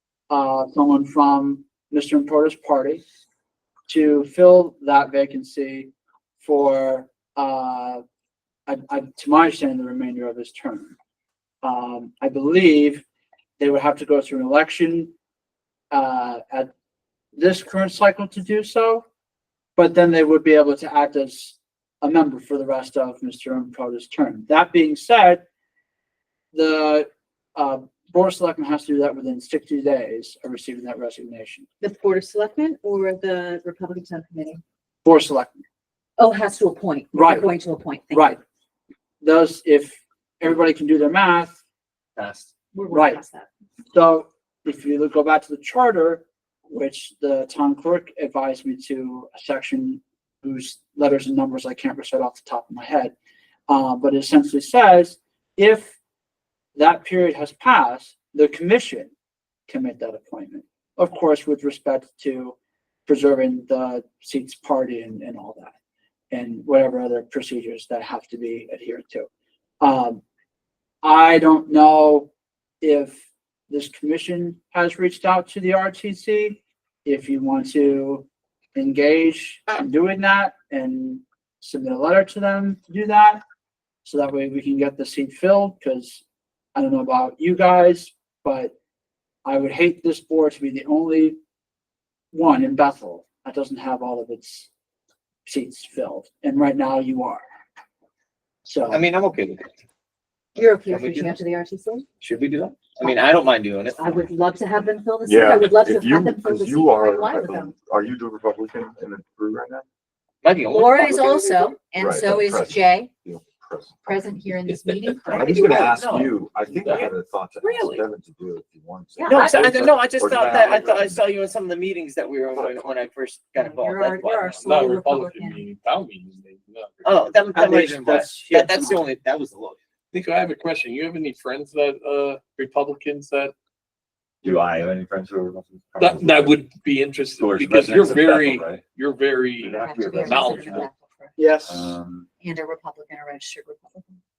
uh, someone from Mr. Porter's party to fill that vacancy for, uh, I, I, to my understanding, the remainder of his term. Um, I believe they would have to go through an election, uh, at this current cycle to do so. But then they would be able to act as a member for the rest of Mr. Improta's term. That being said, the uh, Board of Selectmen has to do that within sixty days of receiving that resignation. The Board of Selectmen or the Republican Subcommittee? Board of Selectmen, Oh, has to appoint. We're Right. Going to appoint. Thank you. right. Thus, if everybody can do their math, Passed. We're Right. way past that. so if you look- go back to the charter, which the town clerk advised me to a section whose letters and numbers I can't recite off the top of my head. Uh, but it essentially says, if that period has passed, the commission can make that appointment. Of course, with respect to preserving the seats party and, and all that. And whatever other procedures that have to be adhered to. Um, I don't know if this commission has reached out to the RTC. If you want to engage in doing that and submit a letter to them to do that. So that way we can get the seat filled, because I don't know about you guys, but I would hate this board to be the only one in Bethel that doesn't have all of its seats filled. And right now you are. So, I mean, I'm okay with it. You're okay Can with we do reaching out to the RTC? Should we do that? I mean, I don't mind doing it. I would love to have them fill the seat. Yeah, I would love to have if you, them fill the because seat. you right are, along I with them. believe- are you the Republican in the group right now? Am I the only Laura is Republican? also, and Right, so but is present. Jay, You press. present here in this Is that- meeting. I was gonna ask No. you, I think I had a thought to ask Really? Devin to do it if you want to. Yeah, No, I, I, no, I just Or thought did that, I have it thought I written? saw you in some of the meetings that we were in when, when I first got No, involved. you're That's our- why. you're our No. sole Not Republican Republican. meeting, town meetings. they- no. Oh, that, that That might makes- have been why. that's- That, that's the only, that was the lowest. Nico, I have a question. You have any friends that, uh, Republicans that, Do I have any friends who are? Republican? that, that would be interested Or because you're residents Oh. of Bethel, very, right? you're very, Yeah. Have to be a resident of Knowledgeable. Bethel for- yes. Um, And a Republican, a registered Republican.